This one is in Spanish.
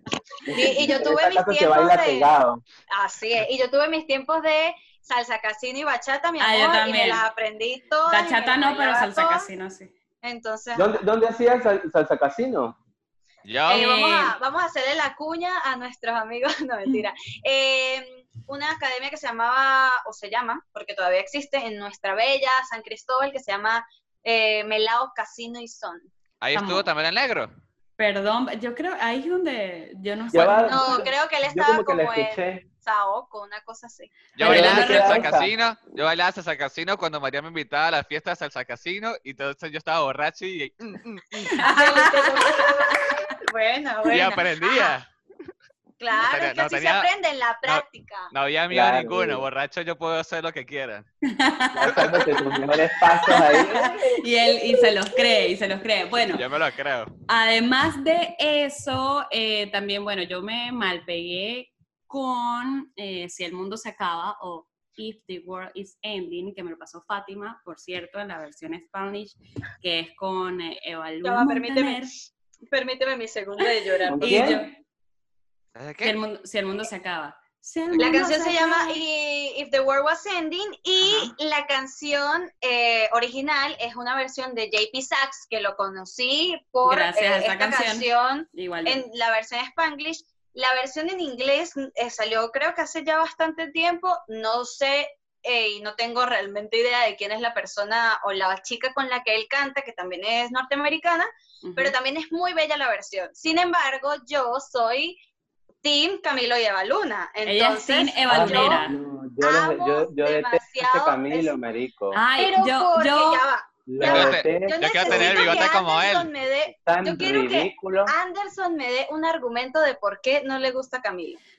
Y, y yo En tuve esta mis casa se tiempos baila de- pegado. Así es, y yo tuve mis tiempos de salsa casino y bachata, mi amor, Ah, yo y me también. las aprendí todas. y me Bachata las no, pero bailaba salsa todas. casino sí. Entonces, ¿Dónde, dónde hacía el sal- salsa casino? yo, Eh, Eh, vamos, a, vamos a hacerle la cuña a nuestros amigos, no mentira. Eh, una academia que se llamaba, o se llama, porque todavía existe, en nuestra bella San Cristóbal, que se llama eh, Melaos Casino y Son. ahí estuvo Vamos. también el negro. Perdón, yo creo, ahí es donde yo no sé. Ya va. No, creo que él Yo estaba como como, que la en escuché. Saoco, una cosa así. Pero Yo bailaba ¿dónde salsa queda esa? casino, yo bailaba salsa casino cuando María me invitaba a la fiesta de salsa casino y entonces yo estaba borracho y, Ah, bueno, y bueno. aprendía. No Claro, tenía- es que no así tenía- se aprende en la práctica. No había miedo Claro. ninguno, borracho yo puedo hacer lo que quiera. Lanzándote tus mejores pasos ahí. Ah, Y él y se los cree, y se los cree. Bueno, Yo me lo creo. Además de eso, eh, también, bueno, yo me malpegué con eh, Si el mundo se acaba o If the World is Ending, que me lo pasó Fátima, por cierto, en la versión Spanish, que es con eh, Eva Luz Ya va, permíteme, Montaner. permíteme mi segundo de llorar. ¿Con Y quién? yo, ¿Sabes si, el qué? mundo, Si el mundo se acaba. Si el La mundo canción se acaba. llama I- If the World Was Ending y Ajá. la canción eh, original es una versión de JP Sachs que lo conocí por Gracias a eh, esa esta canción. canción Igual. en la versión en Spanglish. La versión en inglés eh, salió creo que hace ya bastante tiempo, no sé eh, y no tengo realmente idea de quién es la persona o la chica con la que él canta, que también es norteamericana, Ujú. pero también es muy bella la versión. Sin embargo, yo soy Team Camilo y Eva Luna. Ella es Entonces, sin evalunera. No, yo, los- yo, yo detesto Amo a demasiado este Camilo, ese- marico. Ay, pero yo, porque yo, ya va. Lo Yo- detesto Yo quiero necesito tener el bigote que como él. Anderson me dé- tan yo quiero que- ah, ridículo. Anderson me dé un argumento de por qué no le gusta Camilo.